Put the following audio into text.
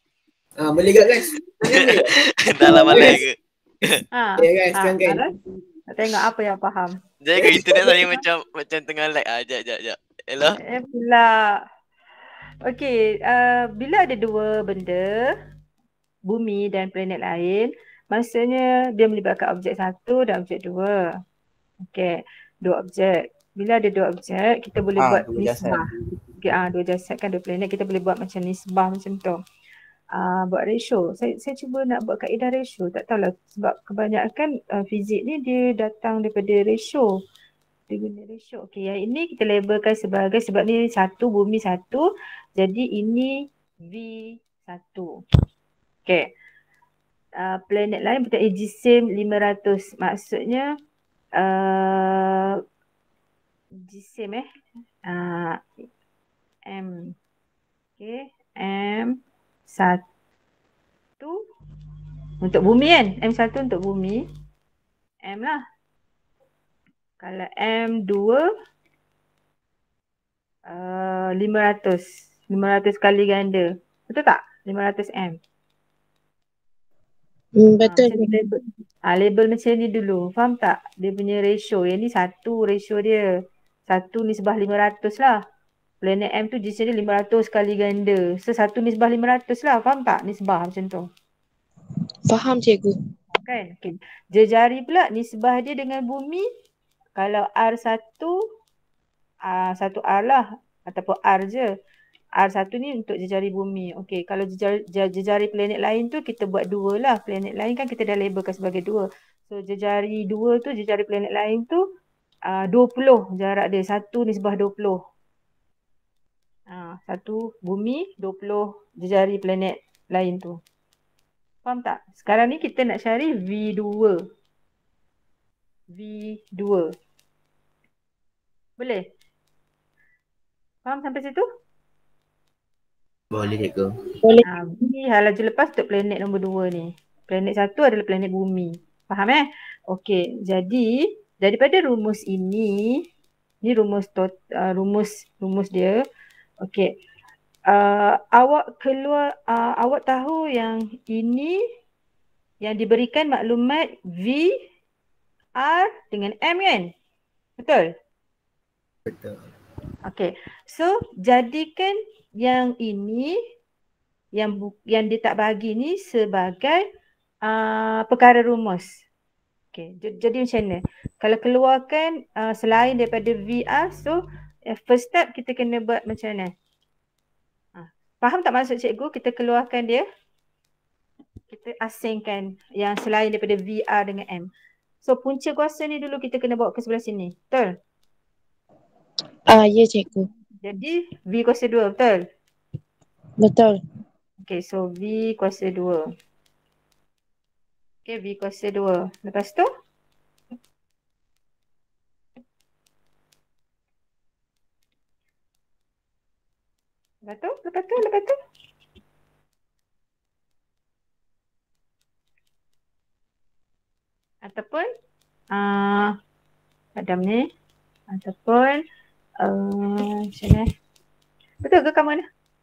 Ah, boleh tak guys? dah lah balik ke. Ha. Ya guys, ha, kan kan. Nak tengok apa yang faham. Jaga internet saya macam macam tengah lag ah. Jap jap jap. Hello. Eh pula. Okey, uh, bila ada dua benda, bumi dan planet lain, maksudnya dia melibatkan objek satu dan objek dua. Okey, dua objek. Bila ada dua objek, kita boleh Ah, buat nisbah. Okay, ah, dua jasad kan dua planet, kita boleh buat macam nisbah macam tu. Uh, buat ratio. Saya saya cuba nak buat kaedah ratio. Tak tahulah sebab kebanyakan uh, fizik ni dia datang daripada ratio. Dia guna ratio. Okey, yang ini kita labelkan sebagai sebab ni satu bumi satu. Jadi ini V1. Okey. Uh, planet lain betul Jisim 500. Maksudnya uh, Jisim eh. Uh, M. Okey. M satu untuk bumi kan? M1 untuk bumi. M lah. Kalau M2 uh, 500. 500 kali ganda. Betul tak? 500 M. Hmm, betul. Ha, label, ha, label macam ni dulu. Faham tak? Dia punya ratio. Yang ni satu ratio dia. Satu nisbah 500 lah. Planet M tu jenis dia 500 kali ganda. So satu nisbah 500 lah. Faham tak? Nisbah macam tu. Faham cikgu. Kan? Okay. Jejari pula nisbah dia dengan bumi. Kalau R1, uh, satu R lah. Ataupun R je. R1 ni untuk jejari bumi. Okey, kalau jejari, jejari planet lain tu kita buat dua lah. Planet lain kan kita dah labelkan sebagai dua. So jejari dua tu, jejari planet lain tu uh, 20 jarak dia. Satu nisbah 20. Uh, satu bumi, 20 jejari planet lain tu. Faham tak? Sekarang ni kita nak cari V2. V2. Boleh? Faham sampai situ? Boleh cikgu. Boleh. Ha, ni hal laju lepas untuk planet nombor dua ni. Planet satu adalah planet bumi. Faham eh? Okey, jadi daripada rumus ini, ni rumus tot, uh, rumus rumus dia. Okey. Uh, awak keluar uh, awak tahu yang ini yang diberikan maklumat V R dengan M kan? Betul? Betul. Okay. So jadikan yang ini yang bu- yang dia tak bagi ni sebagai uh, perkara rumus. Okay. J- jadi macam mana? Kalau keluarkan uh, selain daripada VR, so first step kita kena buat macam mana? Uh, faham tak maksud cikgu? Kita keluarkan dia. Kita asingkan yang selain daripada VR dengan M. So punca kuasa ni dulu kita kena bawa ke sebelah sini. Betul? Ah, ya cikgu. Jadi V kuasa 2 betul? Betul. Okay so V kuasa 2. Okay V kuasa 2. Lepas tu? Lepas tu? Lepas tu? Lepas tu? Ataupun uh, Adam ni Ataupun uh, Macam mana Betul ke kamu ni?